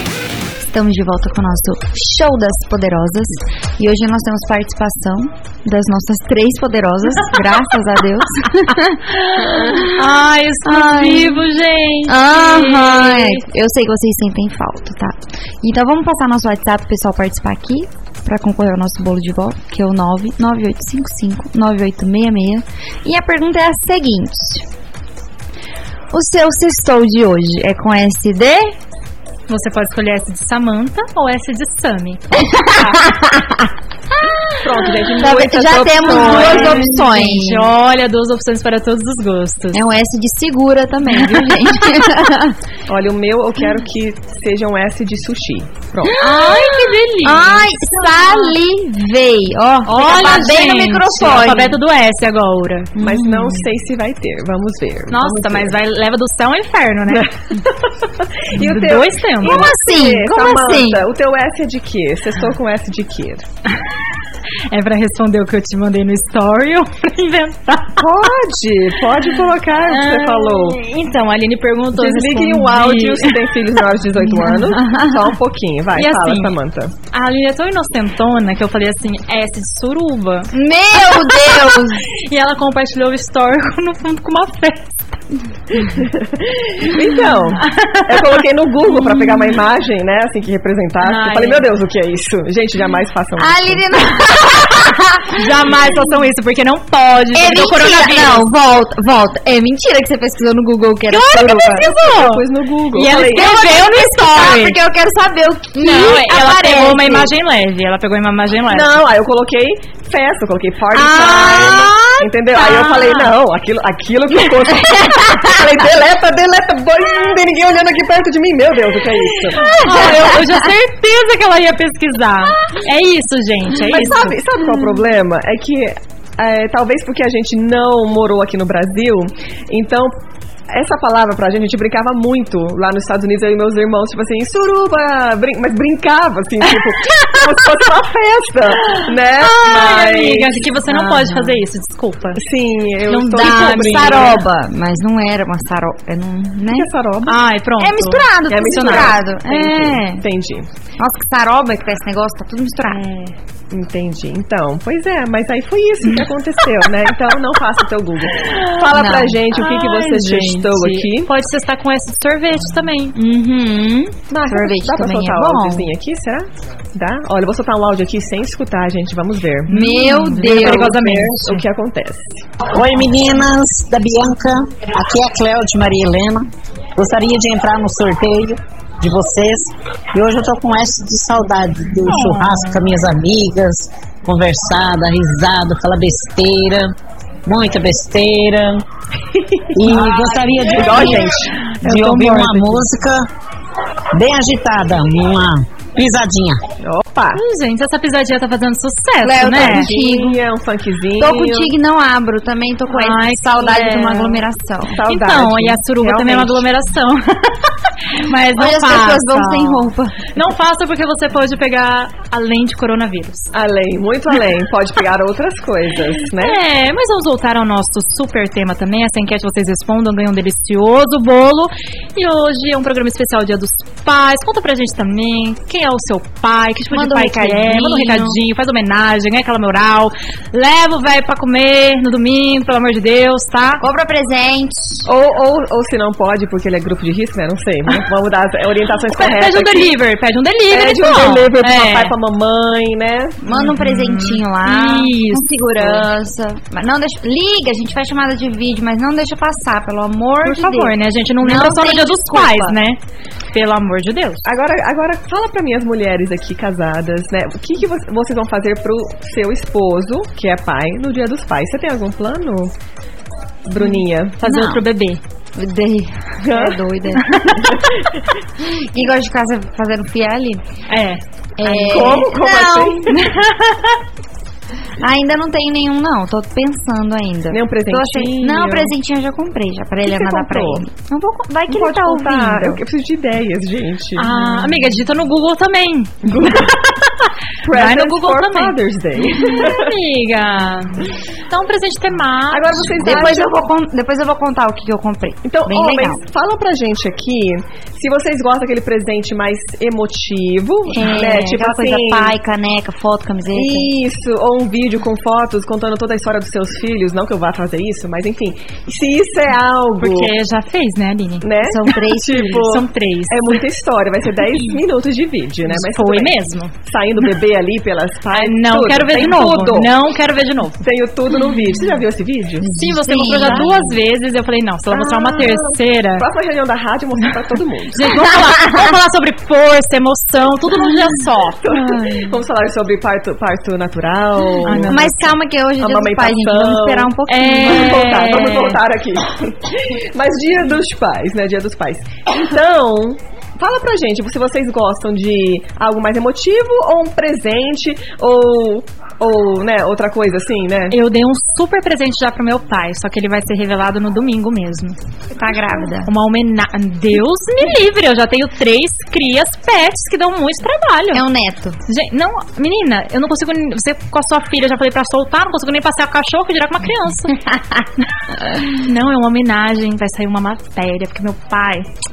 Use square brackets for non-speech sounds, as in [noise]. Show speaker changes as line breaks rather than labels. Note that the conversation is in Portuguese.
Estamos de volta com o nosso Show das Poderosas. E hoje nós temos participação das nossas três poderosas, [laughs] graças a Deus.
Ai,
exclusivo,
gente.
Aham, é. eu sei que vocês sentem falta, tá? Então vamos passar nosso WhatsApp pro pessoal participar aqui pra concorrer ao nosso bolo de vó, que é o 99855-9866. E a pergunta é a seguinte: O seu sextou de hoje é com SD?
Ah, Você pode escolher essa de Samantha ou essa de Sammy.
Pronto, gente.
Tá vendo?
muitas
Já temos
opções.
duas opções.
Gente, olha, duas opções para todos os gostos.
É um S de segura também,
[laughs]
viu, gente?
Olha, o meu eu quero que seja um S de sushi. Pronto.
Ah.
Ai, que delícia.
Ai, salivei. Ó,
olha,
tá bem Ah, no
gente,
microfone.
Alfabeto do S agora. Hum.
Mas não sei se vai ter. Vamos ver.
Uhum. Nossa, mas vai, leva do céu ao inferno, [laughs] né?
E o teu?
Dois tempos.
Como assim?
E,
Como
Samantha,
assim?
O teu S é de quê? Você estou com S de quê?
É pra responder o que eu te mandei no story ou pra inventar?
Pode, pode colocar o que você falou.
Ah, Então, a Aline perguntou.
Desliguem o
respondi.
áudio se tem filhos menores de
[laughs]
18 anos. Só um pouquinho. Vai,
E
fala,
assim?
Samantha.
A Aline é tão inocentona que eu falei assim, S de suruba.
Meu
[laughs]
Deus!
E ela compartilhou o story [laughs] no fundo com uma festa.
Então, eu coloquei no Google pra pegar uma imagem, né? Assim, que representasse.
Ai.
Eu falei, meu Deus, o que é isso? Gente, jamais façam isso.
Aline não.
Jamais façam isso, porque não pode.
É
gente, o coronavírus.
mentira. Não, volta, volta. É mentira que você pesquisou no Google que era
Claro que
suruba.
pesquisou.
Eu pus no Google.
E
Eu
ela
falei,
escreveu no
Ah,
story.
porque eu quero saber o que
Não, ela
aparece.
pegou uma imagem leve. Ela pegou uma imagem leve.
não, aí eu coloquei festa, eu coloquei
um
party
Ah,
time. Entendeu? Aí eu
tá.
falei, não, aquilo, aquilo que eu
[laughs]
posto. Eu falei, deleta, deleta, boy, não tem ninguém olhando aqui perto de mim. Meu Deus, o que é isso?
[laughs] Ah, [laughs] eu, eu já certeza que ela ia [laughs] pesquisar. É isso, gente. É
Mas
isso.
sabe, sabe qual é o problema? É que é, talvez porque a gente não morou aqui no Brasil, então. Essa palavra pra gente, a gente brincava muito lá nos Estados Unidos, eu e meus irmãos, tipo assim, suruba, brin- mas brincava, assim, tipo, como se fosse uma festa, né?
Ai,
mas,
amiga, que você Ah, não pode fazer isso, desculpa.
sim, eu
não
estou
dá,
descobrindo.
saroba. Mas não era uma saroba. é Não, né?
O que é saroba?
Ai, pronto.
É misturado,
É
tá
tudo misturado.
Ah,
É.
Entendi, entendi.
Nossa, que saroba que tá esse negócio, tá tudo misturado.
É.
Entendi. Então, pois é, mas aí foi isso que aconteceu, né? Então não faça o teu Google. Fala
Não.
pra gente o que, que
Ai,
você
gente.
gestou aqui.
Pode cestar com esse sorvete também.
Uhum.
Nossa,
Sorvete
dá pra
também
soltar
é
o
bom.
áudiozinho aqui, será? Dá? Olha, eu vou soltar um áudio aqui sem escutar, gente. Vamos ver.
Meu Deus.
Perigosamente. O que acontece?
Oi meninas da Bianca, aqui é a Cléo de Maria Helena. Gostaria de entrar no sorteio de vocês. E hoje eu tô com essa de saudade do
Hum.
churrasco com minhas amigas, conversar, dar risada, falar besteira, muita besteira.
[laughs]
E gostaria de, de ouvir uma música bem agitada, uma pisadinha.
Opa!
Hum, gente, essa pisadinha tá fazendo sucesso,
Léo,
né?
tá
Funkinha, um funkzinho.
Tô contigo e não abro. Também tô com
Ai,
essa
que é.
saudade de uma
legal.
aglomeração.
Saudade.
Então, e a suruba também é uma
Realmente.
aglomeração. [laughs] Mas não
Olha, as
faça.
pessoas vão sem roupa.
Não faça porque você pode pegar além de coronavírus.
Além, muito além. Pode pegar outras coisas, né?
É, mas vamos voltar ao nosso super tema também. Essa enquete vocês respondam, ganham um delicioso bolo. E hoje é um programa especial Dia dos Pais. Conta pra gente também quem é o seu pai, que tipo
Manda
de
um
pai que é. Manda um
recadinho.
recadinho, faz homenagem, ganha aquela moral. Leva o velho pra comer no domingo, pelo amor de Deus, tá?
Compra presente.
Ou, ou, ou se não pode, porque ele é grupo de risco, né? Não sei. Vamos- Vamos dar as
[laughs]
orientações corretas.
é,
Pede
tá
um delivery, pede um delivery.
Pede um
então.
delivery pro
É.
papai e pra mamãe, né?
Manda um presentinho lá,
Isso.
com segurança. Mas não deixa, liga, a gente faz chamada de vídeo, mas não deixa passar, pelo amor
Por
de
favor,
Deus.
né? A gente não
Não
lembra só no
tem
dia dos
desculpa.
pais, né? Pelo amor de Deus.
Agora, agora fala pra mim as mulheres aqui casadas, né? O que, que vo- vocês vão fazer pro seu esposo, que é pai, no dia dos pais? Você tem algum plano? Bruninha.
Fazer
Não.
outro bebê. [laughs]
Dei. É doida. Quem gosta de casa fazendo fiele?
É.
É,
Como? Como
não,
assim?
[laughs] Ainda não tenho nenhum, não. Tô pensando ainda.
um
Nenhum
Tô achando-
presentinho?
Não, presentinho eu já comprei, já pra Helena
você
dar pra
comprou?
ele. Não vou, co- vai que
Não
ele tá
contar. Eu,
ouvindo. Ah,
eu preciso de ideias, gente.
[laughs] Ah, amiga, digita no Google também. Vai no
present
Google
for
também.
Father's Day.
Amiga. Então, um presente temático.
É, Agora vocês
Depois
acham...
eu, vou, con- depois eu vou contar o que que eu comprei.
Então,
Bem
homens,
legal.
falam pra gente aqui se vocês gostam daquele presente mais emotivo, né?
É,
Tipo
aquela
assim,
coisa pai, caneca, foto, camiseta.
Isso, ou um vídeo com fotos contando toda a história dos seus filhos, não que eu vá fazer isso, mas enfim, se isso é algo,
Porque já fez, né, Aline?
né?
São
[laughs]
três
tipo,
São três.
é muita história, vai ser 10 minutos de vídeo, né? Mas tudo
Foi
bem.
mesmo.
Saindo o bebê ali pelas
Ah,
partes.
Não
tudo,
quero ver
tem
de novo.
Tudo.
Não quero ver de novo.
Tenho tudo no vídeo. Você já viu esse vídeo?
Sim, você
Sim,
mostrou já
já.
duas vezes. Eu falei, não, se ela mostrar uma
Ah.
terceira.
Próxima reunião da rádio, eu vou mostrar pra todo mundo.
Gente,
[laughs]
vamos falar, vamos falar sobre força, emoção, tudo num dia só.
[laughs] Vamos falar sobre parto, parto natural.
Ai, meu
Mas calma que hoje é dia dos pais, gente.
Amamentação.
Vamos esperar um pouquinho.
É.
Vamos voltar, vamos voltar aqui. Mas dia dos pais, né? Dia dos pais. Então, fala pra gente se vocês gostam de algo mais emotivo ou um presente ou, ou né, outra coisa assim, né?
Eu dei um super presente já pro meu pai, só que ele vai ser revelado no domingo mesmo.
Tá grávida.
Uma homenagem. Deus me livre, eu já tenho três crias pets que dão muito trabalho.
É um neto.
Gente, não, menina, eu não consigo. nem- Você com a sua filha, já falei pra soltar, não consigo nem passear com o cachorro, dirá com uma criança. não, é uma homenagem, vai sair uma matéria, porque meu pai.